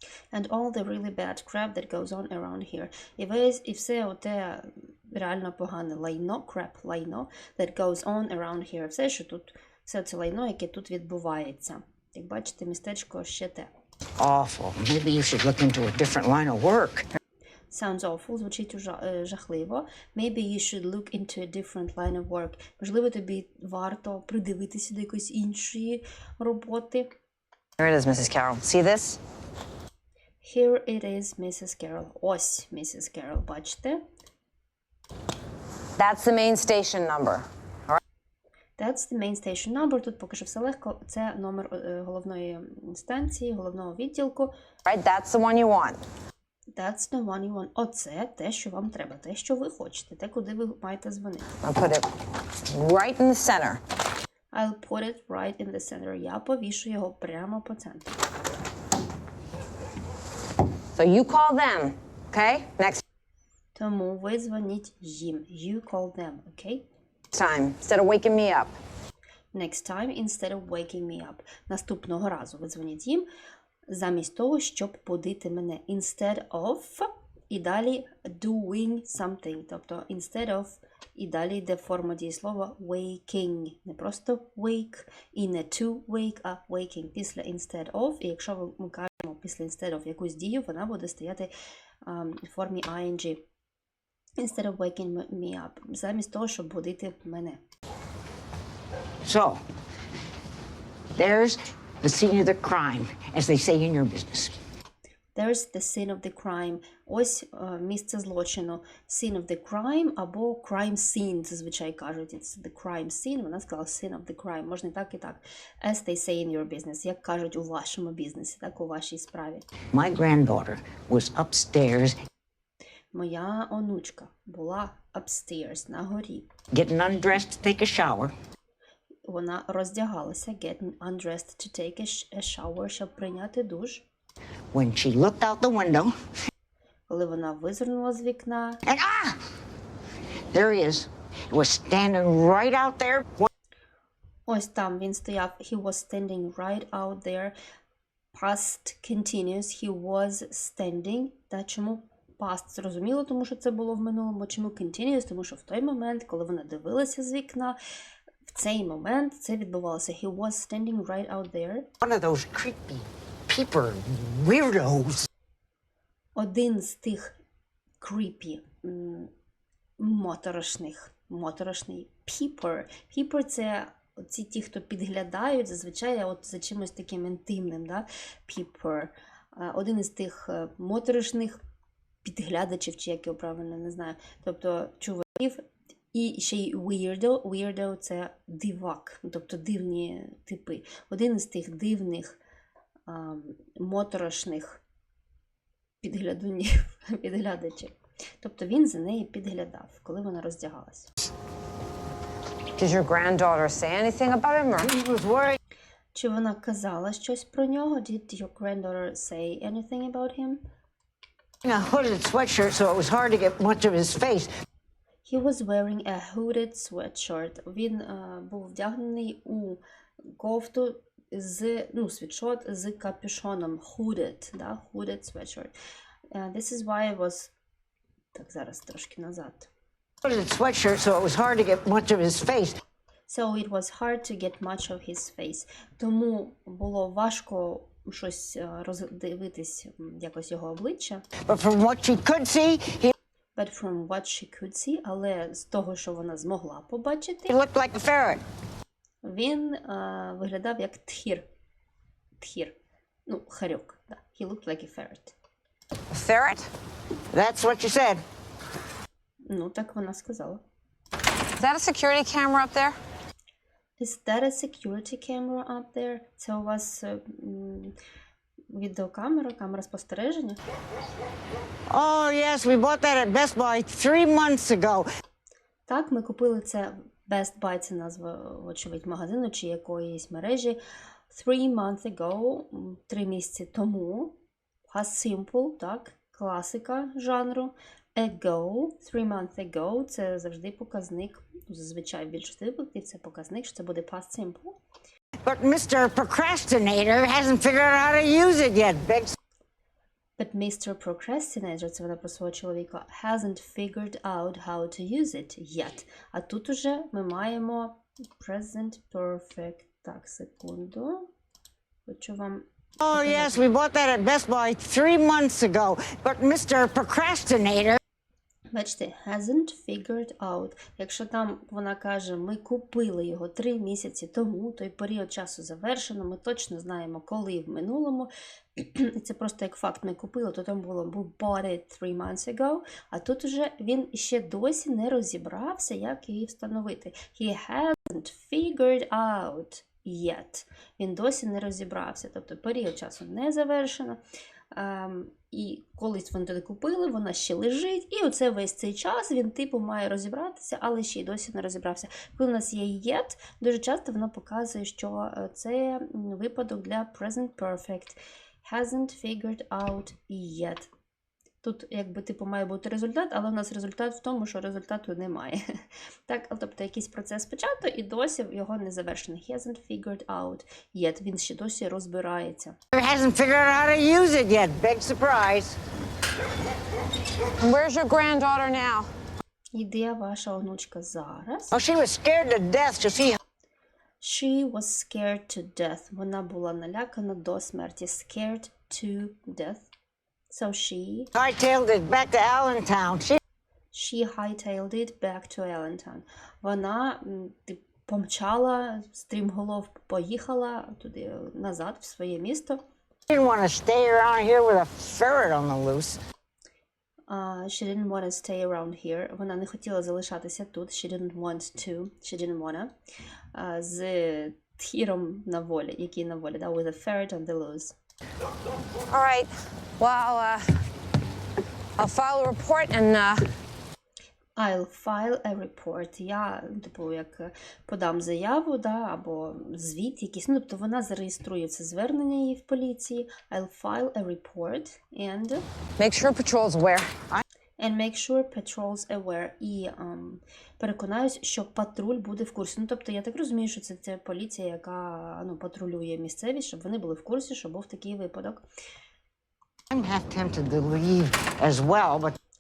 And all the really bad crap that goes on around here. І, весь, і все оте реально погане лайно, crap лайно, that goes on around here. Все, що тут, все це лайно, яке тут відбувається. Як бачите, містечко ще те. awful. Maybe you should look into a different line of work. Sounds awful, звучить э, жахливо. Maybe you should look into a different line of work. Можливо, тобі варто придивитися до якоїсь іншої роботи. Here it is, Mrs. Carroll. See this? Here it is, Mrs. Carroll. Ось, Mrs. Carroll, бачите? That's the main station number. That's the main station number. Тут поки що все легко. Це номер е, головної станції, головного відділку. Right? That's the one you want. That's the one you want. Оце те, що вам треба, те, що ви хочете, те, куди ви маєте дзвонити. I'll put it right in the center. I'll put it right in the center. Я повішу його прямо по центру. So you call them, okay? Next. Тому ви дзвоніть їм. You call them, окей? Time, instead of waking me up. Next time instead of waking me up. Наступного разу ви дзвоніть їм замість того, щоб будити мене. Instead of і далі doing something. Тобто instead of і далі йде форма дієслова waking. Не просто wake і не to wake, а waking. Після instead of. І якщо ми кажемо після instead of якусь дію, вона буде стояти а, в формі ing. instead of waking me up. Замість того, щоб будити мене. So, there's the scene of the crime, as they say in your business. There's the scene of the crime. Ось uh, місце злочину. Scene of the crime або crime scene, зазвичай кажуть. It's the crime scene. Вона сказала scene of the crime. Можна і так, і так. As they say in your business. Як кажуть у вашому бізнесі, так у вашій справі. My granddaughter was upstairs Моя онучка була upstairs, на горі. getting undressed to take a shower Вона роздягалася, getting undressed to take a sh- a shower, щоб прийняти душ. when she looked out the window Коли вона визирнула з вікна, and ah! There he is. He was standing right out there. Ось там він стояв. He was standing right out there. Past continuous. He was standing. Та чому past зрозуміло, тому що це було в минулому. Чому continuous? Тому що в той момент, коли вона дивилася з вікна, в цей момент це відбувалося. He was standing right out there. One of those creepy peeper weirdos. Один з тих creepy, моторошних, моторошний peeper. Peeper – це ці ті, хто підглядають, зазвичай от за чимось таким інтимним, да? peeper. Один із тих е, моторошних підглядачів, чи як його правильно не знаю. Тобто чуваків. І ще й weirdo. Weirdo – це дивак, тобто дивні типи. Один із тих дивних, а, моторошних підглядунів, підглядачів. Тобто він за нею підглядав, коли вона роздягалася. Did your granddaughter say anything about him or? He was worried. Чи вона казала щось про нього? Did your granddaughter say anything about him? a hooded sweatshirt, so it was hard to get much of his face. He was wearing a hooded sweatshirt. Він був вдягнений у кофту з ну, світшот з капюшоном. Hooded, да? hooded sweatshirt. This is why it was так зараз трошки назад. Hooded sweatshirt, so it was hard to get much of his face. So it was hard to get much of his face. Тому було важко щось е, роздивитись якось його обличчя. But from what she could see, he But from what she could see, але з того, що вона змогла побачити, he looked like a ferret. він е, виглядав як тхір. Тхір. Ну, харьок. Да. He looked like a ferret. A ferret? That's what you said. Ну, так вона сказала. Is that a security camera up there? Is that a security camera up there? Це у вас е, відеокамера, камера спостереження? Oh, yes, we bought that at Best Buy three months ago. Так, ми купили це Best Buy, це назва, очевидь, магазину чи якоїсь мережі. Three months ago, три місяці тому. Past simple, так, класика жанру. ago, three months ago це завжди показник, зазвичай в більшості випадків це показник, що це буде past simple. But Mr. Procrastinator hasn't figured out how to use it yet. Big... But Mr. Procrastinator, це вона про свого чоловіка, hasn't figured out how to use it yet. А тут уже ми маємо present perfect. Так, секунду. Хочу вам Oh, yes, we bought that at Best Buy three months ago. But Mr. Procrastinator Бачите, hasn't figured out. Якщо там вона каже, ми купили його три місяці тому, той період часу завершено, ми точно знаємо, коли в минулому. Це просто як факт ми купили, то там було we bought it three months ago, а тут уже він ще досі не розібрався, як її встановити. He hasn't figured out yet. Він досі не розібрався. Тобто період часу не завершено. Ем, і колись вони туди купили, вона ще лежить, і оце весь цей час він, типу, має розібратися, але ще й досі не розібрався. Коли у нас є yet, дуже часто воно показує, що е, це випадок для present perfect. Hasn't figured out yet. Тут, якби, типу, має бути результат, але в нас результат в тому, що результату немає. Так, тобто якийсь процес почато і досі його не завершений. He hasn't figured out yet. Він ще досі розбирається. Hasn't figured out how to use it yet. Big surprise. Where's your granddaughter now? І де ваша онучка зараз? Oh, she was scared to death to see She was scared to death. Вона була налякана до смерті. Scared to death. So she hightailed it back to Allentown. She She hightailed it back to Allentown. Вона помчала, стрімголов поїхала туди е, назад, в своє місто. didn't want to stay around here with a ferret on the loose. Uh, she didn't want to stay around here. Вона не хотіла залишатися тут. She didn't want to. She didn't wanna. Uh, з тхіром на волі, який на волі, да? with a ferret on the loose. All right. Well, uh, I'll file a report and uh, I'll file a report. Я, типу, як е, подам заяву, да, або звіт якийсь. Ну, тобто вона зареєструє це звернення її в поліції. I'll file a report and, make sure patrol's aware. And make sure patrols aware. І ем, переконаюсь, що патруль буде в курсі. Ну, тобто, я так розумію, що це, це поліція, яка ну, патрулює місцевість, щоб вони були в курсі, що був такий випадок. I'm half tempted to leave as well, but